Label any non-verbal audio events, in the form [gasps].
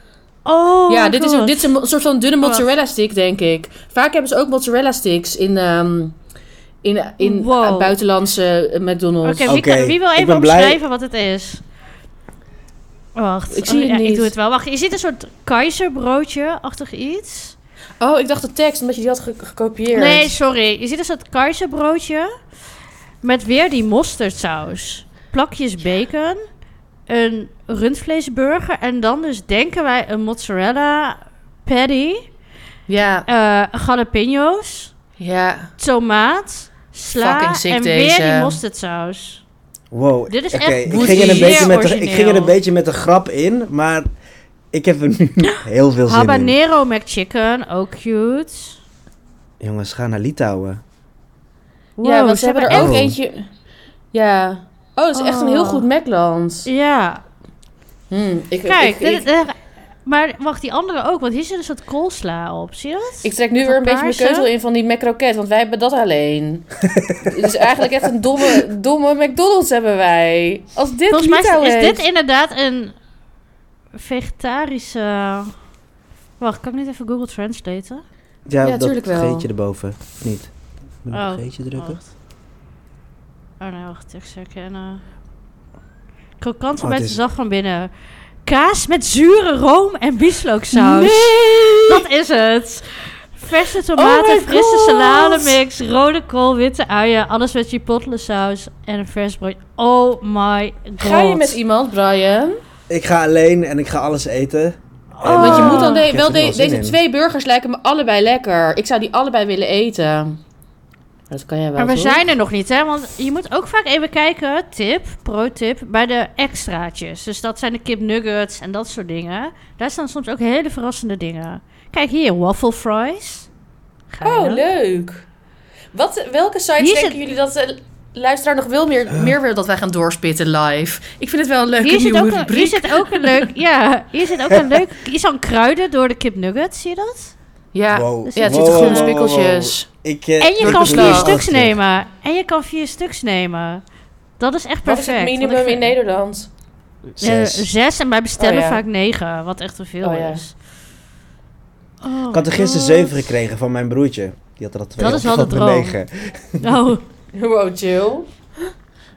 Oh ja, my dit is, God. dit is een mo- soort van dunne Wacht. mozzarella stick, denk ik. Vaak hebben ze ook mozzarella sticks in, ehm, in, in Oh, Wow. eh, buitenlandse eh, McDonald's. Oké, wie, Oké, kan- wie wil ik even ben blij. omschrijven wat het is? Wacht, Ik zie oh, het ja, niet. Ik doe het wel. Wacht, je ziet een soort keizerbroodje-achtig iets. Oh, ik dacht de tekst, omdat je die had ge- gekopieerd. Nee, sorry. Je ziet een soort keizerbroodje met weer die mosterdsaus, plakjes bacon, een rundvleesburger en dan dus denken wij een mozzarella patty, Ja, eh jalapenos, ja. tomaat, sla Fucking sick en deze. weer die mosterdsaus. Wow. Dit is Oké, echt ik ging, er een zeer beetje met de, ik origineel. ging er een beetje met de grap in, maar ik heb er nu [gasps] heel veel zin in. Habanero McChicken, ook cute. Jongens, ga naar Litouwen. ja, want ze hebben er ook echt- eentje... Ja. Oh, dat is echt een heel Oh. goed Macland. Ja, Hmm, ik, kijk. ik, dit- ik, eh, maar wacht, die andere ook, want hier zit een soort koolsla op. Zie je dat? ik trek nu weer een beetje mijn paarse. keutel in van die McCroket, want wij hebben dat alleen. Het is eigenlijk echt een domme, domme McDonald's hebben wij. Als dit nou Volgens mij Litouw is, is heet. dit inderdaad een vegetarische... Wacht, kan ik niet even Google Translaten? Ja, Ja, dat tuurlijk wel. geetje erboven. Of niet? Moet ik Oh, een geetje drukken? Wacht. Oh nee, wacht, tekst herkennen. eh, Krokant Oh, met het de is- zag van binnen. Kaas met zure room en bieslooksaus. [laughs] Dat is het. Verse tomaten, Oh my frisse God. salademix, rode kool, witte uien, alles met chipotle saus en een vers brood. Oh my god. Ga je met iemand, Brian? Ik ga alleen en ik ga alles eten. eh, Oh. Want je moet dan de- Ik heb wel er wel de- zin deze in. twee burgers lijken me allebei lekker. Ik zou die allebei willen eten. Dat kan jij wel. Maar we toch? zijn er nog niet, hè? Want je moet ook vaak even kijken, tip, pro-tip, bij de extraatjes. Dus dat zijn de kipnuggets en dat soort dingen. Daar staan soms ook hele verrassende dingen. Kijk hier, waffle fries. Geinig. Oh, leuk. Wat, welke sites Hier is denken het- jullie dat de luisteraar nog wel meer, Eh. meer wil dat wij gaan doorspitten live? Ik vind het wel een leuke Hier zit, nieuwe ook een, hier rubriek. zit ook een leuk... Ja, hier zit ook een [laughs] leuk... Hier staan kruiden door de kip nuggets, zie je dat? Ja, Wow. ja, het zit Wow, groene wow, wow, wow. spikkeltjes. Ik, eh, En je ik kan bedoel vier beslag. het stuks altijd. nemen. En je kan vier stuks nemen. Dat is echt Wat is perfect. het want minimum ik- in Nederland? [laughs] Eh, Zes. zes en wij bestellen Oh, ja. vaak negen, wat echt te veel Oh, ja. is. Oh, Ik had er gisteren God. zeven gekregen van mijn broertje. Die had er al twee. Dat is Ik wel had de er droom. negen. [laughs] Oh, Wow, chill.